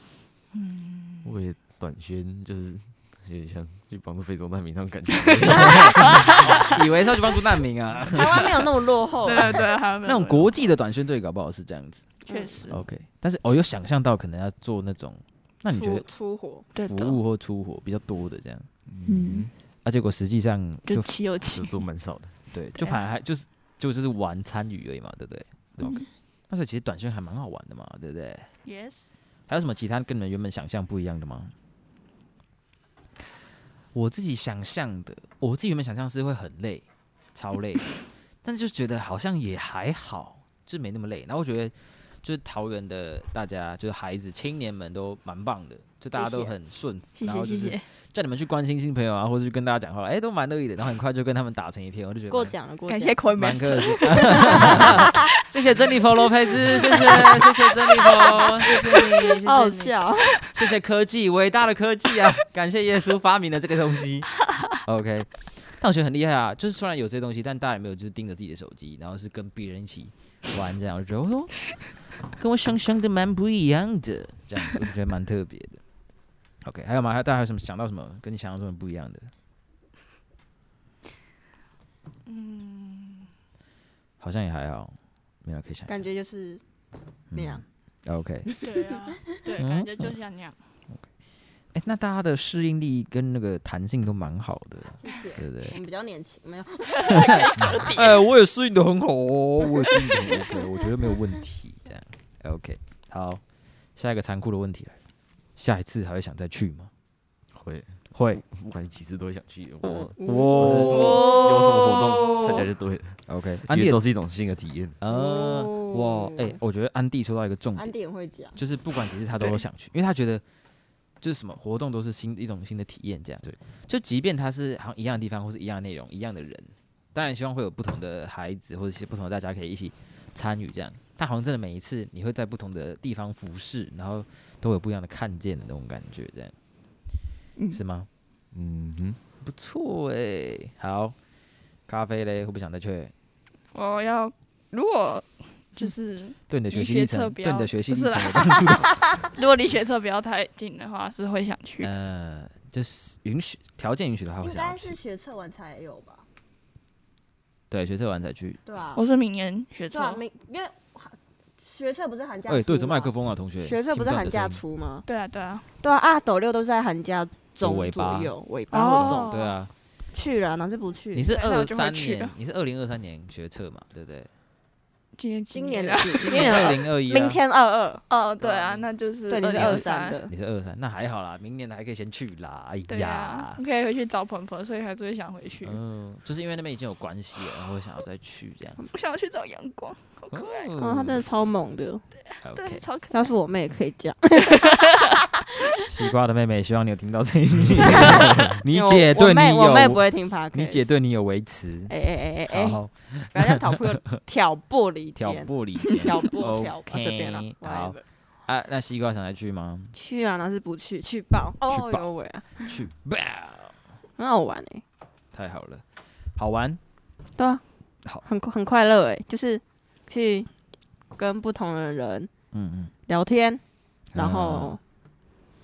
我也短宣就是 有点像去帮助非洲难民那种感觉，以为是要去帮助难民啊，台湾没有那么落后对啊，对对，还有 没那有种国际的短宣队搞不好是这样子。确实 OK，但是哦，有想象到可能要做那种，那你觉出得出火？对服的务或出活比较多的这样？嗯，啊，结果实际上就就七有就七，做蛮少的。对，就反而还就是就就是玩参与而已嘛，对不对？对 OK，那所以其实短宣还蛮好玩的嘛，对不对？ Yes，还有什么其他跟你们原本想象不一样的吗？我自己想象的，我自己原本想象是会很累，超累， 但是就觉得好像也还好，就没那么累。然后我觉得，就是桃园的大家，就是孩子、青年们都蛮棒的，就大家谢都谢很顺服，谢然后谢就谢是谢， 叫你们去关心新朋友啊，或者去跟大家讲话，哎、都蛮乐意的。然后很快就跟他们打成一片，我就觉得过蛮奖了，过感奖。谢 Coin 蛮客 Master，气。谢谢珍妮佛罗佩兹，谢谢谢谢珍妮佛，谢谢你，谢谢好好你笑，谢谢科技，伟大的科技 啊！感谢耶稣发明了这个东西。OK，但我觉得很厉害啊，就是虽然有这些东西，但大家也没有就是盯着自己的手机，然后是跟别人一起玩这样，我就觉得哦哟，跟我想象的蛮不一样的，这样子我就觉得蛮特别的。OK，还有吗？还有大家还有什么想到什么跟你想象中的不一样的？嗯，好像也还好，没有可以想象感觉就是那样。嗯 OK，对啊，对，嗯感觉就像那样，哎、那大家的适应力跟那个弹性都蛮好的，谢谢。对不对我？ 们比较年轻，没有哎、我也适应的很好哦，我也适应的很 OK，我觉得没有问题。这样 OK，好，下一个残酷的问题来了，下一次还会想再去吗？ 会，会不管几次都会想去。我哦哇哦有什么活动参加就对了， ，OK，安因迪为也都是一种新的体验。呃，哇，哎、我觉得安迪说到一个重安点，迪很会讲，就是不管几次他都对想去，因为他觉得就是什么活动都是新一种新的体验，这样对，就即便他是好像一样的地方或是一样的内容、一样的人，当然希望会有不同的孩子或者是不同的大家可以一起参与这样，但好像真的每一次你会在不同的地方服侍，然后都有不一样的看见的那种感觉，这样、嗯是吗？嗯哼，不错哎、好，咖啡嘞，会不会想再去？我要如果就是对你的学你习学历程，测不对你的要学习不历是程啦有帮助 的如果离学测不要太近的话，是会想去。呃，就是允许条件允许的话，我应想该要去是。学测完才有吧？对，学测完才去。对啊，我是明年学对啊，测，明因为学测不是寒假，哎、对着麦克，风啊，同学。学测不是听到寒你的假声音出吗？对啊对啊，对啊，啊斗六都是在寒假中尾巴左右尾然巴后或我者就哦对啊，去了，哪是不去？你是那二我就三会去年啊了，你是二零二三年学测嘛，对不 对？今年几今年年的啊，去，今今年年二的零二一，啊明天二二，哦对啊，那就是对，你是二三2023，的，你是二三，那还好啦，明年还可以先去啦。哎对啊呀，，你可以回去找鹏鹏，所以还是会想回去。嗯、就是因为那边已经有关系了，然后我想要再去这样。 我想要去找阳光，好可爱，嗯哦，他真的超猛的，对，嗯 OK，超可爱要。是我妹也可以这样， 西瓜的妹妹，希望你有听到这一 集。你因为姐我对我妹你我妹不有，会听 p o 你姐，对你有维持。哎哎哎哎哎，好，不要再挑 拨挑拨离挑间，拨离间。挑拨挑拨，随便啦 OK，，好 whatever 啊，那西瓜想再去吗？去啊，哪是不去？去报哦，爆有喂啊，去 吧，很好玩哎，太好了，好玩。对啊，好很很快乐哎，就是去跟不同的人嗯嗯。聊天，然啊后